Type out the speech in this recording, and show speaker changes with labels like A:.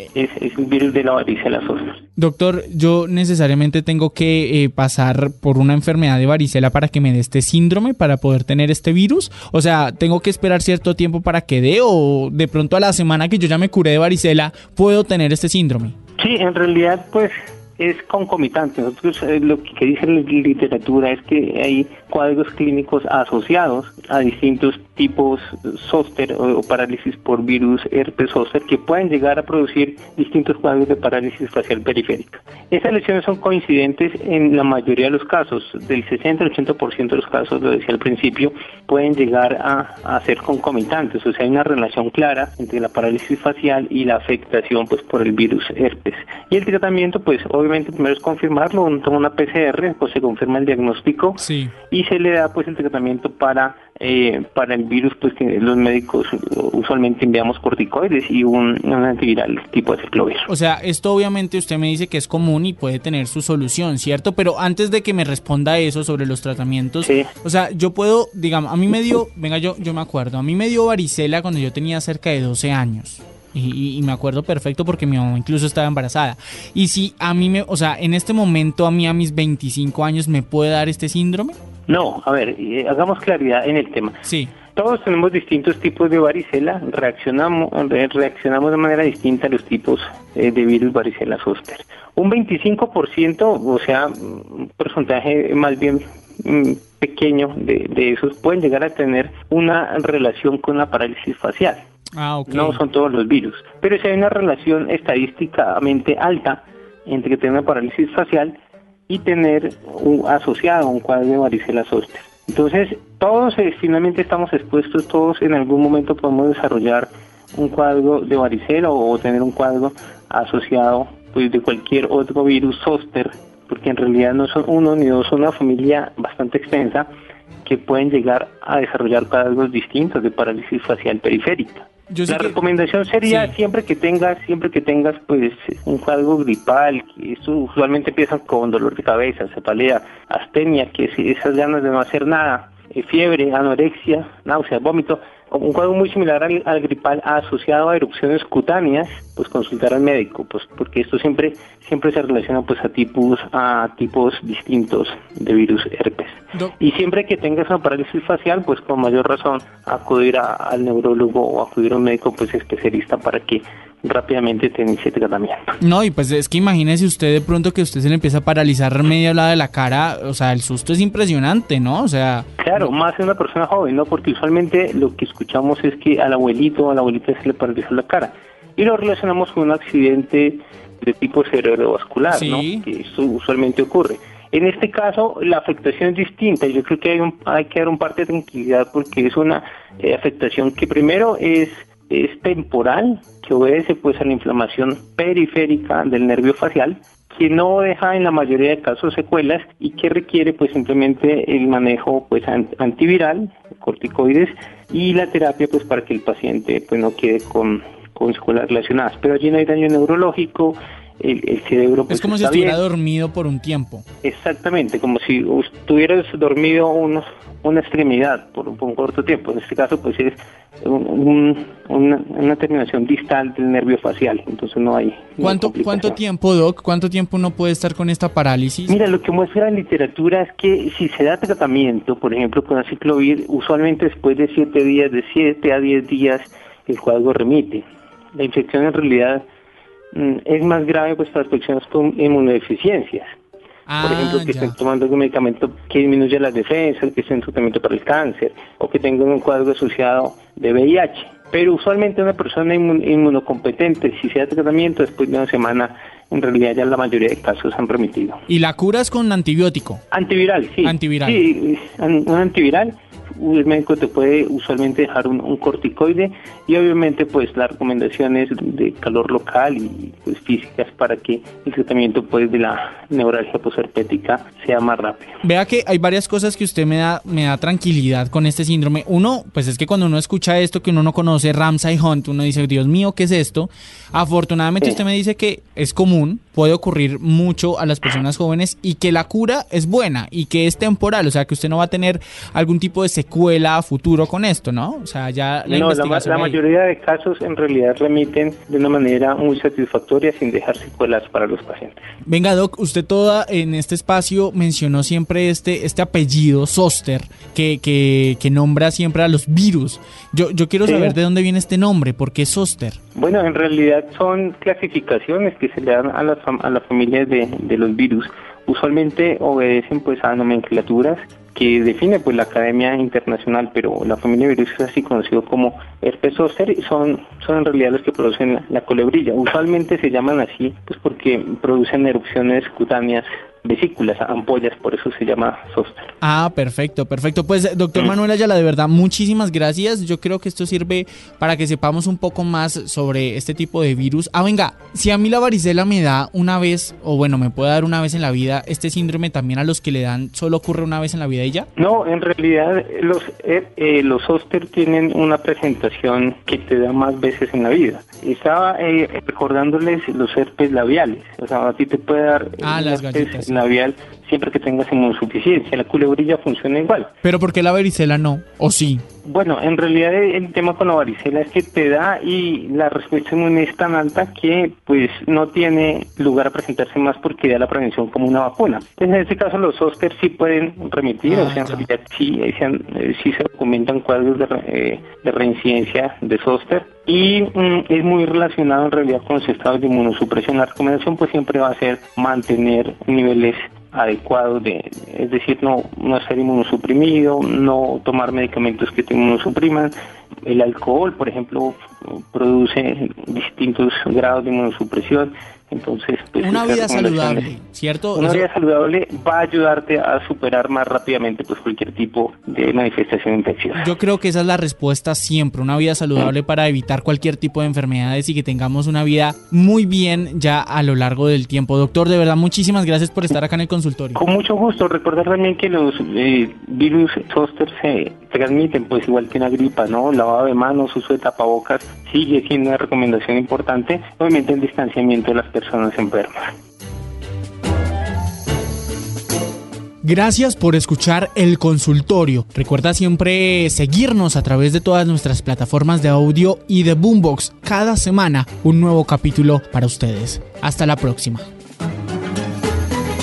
A: es, un virus de la varicela
B: Doctor, yo necesariamente tengo que eh, pasar por una enfermedad de varicela para que me dé este síndrome, para poder tener este virus. O sea, tengo que esperar cierto tiempo para que dé o de pronto a la semana que yo ya me curé de varicela puedo tener este síndrome.
A: Sí, en realidad pues es concomitante. Nosotros eh, lo que dice la literatura es que hay cuadros clínicos asociados a distintos tipos zóster o, parálisis por virus herpes zóster que pueden llegar a producir distintos cuadros de parálisis facial periférica. Estas lesiones son coincidentes en la mayoría de los casos, del 60 al 80% de los casos, lo decía al principio, pueden llegar a, a, ser concomitantes, o sea, hay una relación clara entre la parálisis facial y la afectación pues por el virus herpes. Y el tratamiento, pues obviamente primero es confirmarlo, uno toma una PCR, pues se confirma el diagnóstico
B: sí.
A: y se le da pues el tratamiento para eh, para el virus, pues que los médicos usualmente enviamos corticoides y un, antiviral tipo de ciclovir.
B: O sea, esto obviamente usted me dice que es común y puede tener su solución, ¿cierto? Pero antes de que me responda eso sobre los tratamientos, o sea, yo puedo, digamos, a mí me dio, venga, yo, yo me acuerdo, a mí me dio varicela cuando yo tenía cerca de 12 años. Y, y, me acuerdo perfecto porque mi mamá incluso estaba embarazada. Y si a mí me, o sea, en este momento a mí a mis 25 años me puede dar este síndrome?
A: No, a ver, eh, hagamos claridad en el tema.
B: Sí.
A: Todos tenemos distintos tipos de varicela, reaccionamos, reaccionamos de manera distinta a los tipos eh, de virus varicela zoster. Un 25%, o sea, un porcentaje más bien mm, pequeño de, de esos pueden llegar a tener una relación con la parálisis facial.
B: Ah, okay.
A: No son todos los virus, pero si hay una relación estadísticamente alta entre tener una parálisis facial y tener un, asociado un cuadro de varicela zoster. Entonces, todos eh, finalmente estamos expuestos, todos en algún momento podemos desarrollar un cuadro de varicela o, tener un cuadro asociado pues de cualquier otro virus zoster, porque en realidad no son uno ni dos, son una familia bastante extensa que pueden llegar a desarrollar cuadros distintos de parálisis facial periférica la recomendación sería siempre que tengas, siempre que tengas pues un cuadro gripal, que eso usualmente empieza con dolor de cabeza, cefalea, astenia, que es esas ganas de no hacer nada, fiebre, anorexia, náuseas, vómito, un cuadro muy similar al, al, gripal asociado a erupciones cutáneas, pues consultar al médico, pues porque esto siempre siempre se relaciona pues a tipos a tipos distintos de virus herpes. Y siempre que tengas una parálisis facial, pues con mayor razón acudir a, al neurólogo o acudir a un médico pues especialista para que rápidamente te inicie tratamiento.
B: No, y pues es que imagínese usted de pronto que usted se le empieza a paralizar medio lado de la cara, o sea, el susto es impresionante, ¿no? O sea...
A: Claro, más en una persona joven, ¿no? Porque usualmente lo que escuchamos es que al abuelito o a la abuelita se le paraliza la cara. Y lo relacionamos con un accidente de tipo cerebrovascular, ¿no? Que eso usualmente ocurre. En este caso, la afectación es distinta. Yo creo que hay, un, hay que dar un parte de tranquilidad porque es una eh, afectación que primero es es temporal, que obedece pues a la inflamación periférica del nervio facial, que no deja en la mayoría de casos secuelas y que requiere pues simplemente el manejo pues antiviral, corticoides y la terapia pues para que el paciente pues no quede con, con secuelas relacionadas. Pero allí no hay daño neurológico, el, cerebro pues,
B: es como si estuviera dormido por un tiempo
A: exactamente como si estuvieras dormido unos una extremidad por, un corto tiempo. En este caso, pues es una, terminación distal del nervio facial, entonces no hay.
B: ¿Cuánto, ¿Cuánto tiempo, Doc? ¿Cuánto tiempo uno puede estar con esta parálisis?
A: Mira, lo que muestra la literatura es que si se da tratamiento, por ejemplo, con aciclovir, usualmente después de 7 días, de 7 a 10 días, el cuadro remite. La infección en realidad es más grave pues para las personas con inmunodeficiencias por ejemplo, que estén tomando algún medicamento que disminuya las defensas, que estén en tratamiento para el cáncer o que tengan un cuadro asociado de VIH. Pero usualmente una persona inmunocompetente, si se da tratamiento después de una semana, en realidad ya la mayoría de casos han remitido.
B: ¿Y la cura es con antibiótico?
A: Antiviral, sí.
B: Antiviral.
A: Sí, un antiviral el médico te puede usualmente dejar un, corticoide y obviamente pues las recomendaciones de calor local y pues físicas para que el tratamiento pues de la neuralgia posherpética sea más rápido.
B: Vea que hay varias cosas que usted me da me da tranquilidad con este síndrome. Uno, pues es que cuando uno escucha esto que uno no conoce Ramsay Hunt, uno dice, "Dios mío, ¿qué es esto?" Afortunadamente usted me dice que es común, puede ocurrir mucho a las personas jóvenes y que la cura es buena y que es temporal, o sea, que usted no va a tener algún tipo de secuela a futuro con esto, ¿no? O sea, ya
A: la no, la, mayoría de casos en realidad remiten de una manera muy satisfactoria sin dejar secuelas para los pacientes.
B: Venga, Doc, usted toda en este espacio mencionó siempre este, este apellido, Soster, que, que, que nombra siempre a los virus. Yo, yo quiero saber de dónde viene este nombre, ¿por qué Soster?
A: Bueno, en realidad son clasificaciones que se le dan a las, a las familias de, de los virus. Usualmente obedecen pues a nomenclaturas que define pues la Academia Internacional, pero la familia virus es así conocido como herpes zoster son, son en realidad los que producen la, la colebrilla. Usualmente se llaman así pues porque producen erupciones cutáneas vesículas, ampollas, por eso se llama zóster.
B: Ah, perfecto, perfecto. Pues doctor mm. Manuel Ayala, de verdad, muchísimas gracias. Yo creo que esto sirve para que sepamos un poco más sobre este tipo de virus. Ah, venga, si a mí la varicela me da una vez, o bueno, me puede dar una vez en la vida, ¿este síndrome también a los que le dan solo ocurre una vez en la vida y ya?
A: No, en realidad los, eh, eh, los zóster tienen una presentación que te da más veces en la vida. Estaba eh, recordándoles los herpes labiales, o sea, a ti te puede dar...
B: Ah, las galletas
A: labial siempre que tengas inmunosuficiencia. La culebrilla funciona igual.
B: ¿Pero por qué la varicela no? ¿O sí?
A: Bueno, en realidad el tema con la varicela es que te da y la respuesta inmune es tan alta que pues no tiene lugar a presentarse más porque da la prevención como una vacuna. Entonces, en este caso los zóster sí pueden remitir, o sea, en ah, realidad sí, eh, sí, se documentan cuadros de, eh, de reincidencia de zóster y mm, es muy relacionado en realidad con los estados de inmunosupresión. La recomendación pues siempre va a ser mantener niveles adecuado, de, es decir, no, no ser inmunosuprimido, no tomar medicamentos que te inmunosupriman. El alcohol, por ejemplo, produce distintos grados de inmunosupresión. Entonces,
B: pues, una vida saludable, ¿cierto?
A: Una vida saludable va a ayudarte a superar más rápidamente pues cualquier tipo de manifestación infecciosa.
B: Yo creo que esa es la respuesta siempre, una vida saludable para evitar cualquier tipo de enfermedades y que tengamos una vida muy bien ya a lo largo del tiempo. Doctor, de verdad, muchísimas gracias por estar acá en el consultorio.
A: Con mucho gusto. Recordar también que los eh, virus zoster se transmiten pues igual que una gripa, ¿no? Lavado de manos, uso de tapabocas sigue siendo una recomendación importante. Obviamente el distanciamiento de las personas enfermas.
B: Gracias por escuchar el consultorio. Recuerda siempre seguirnos a través de todas nuestras plataformas de audio y de Boombox. Cada semana un nuevo capítulo para ustedes. Hasta la próxima.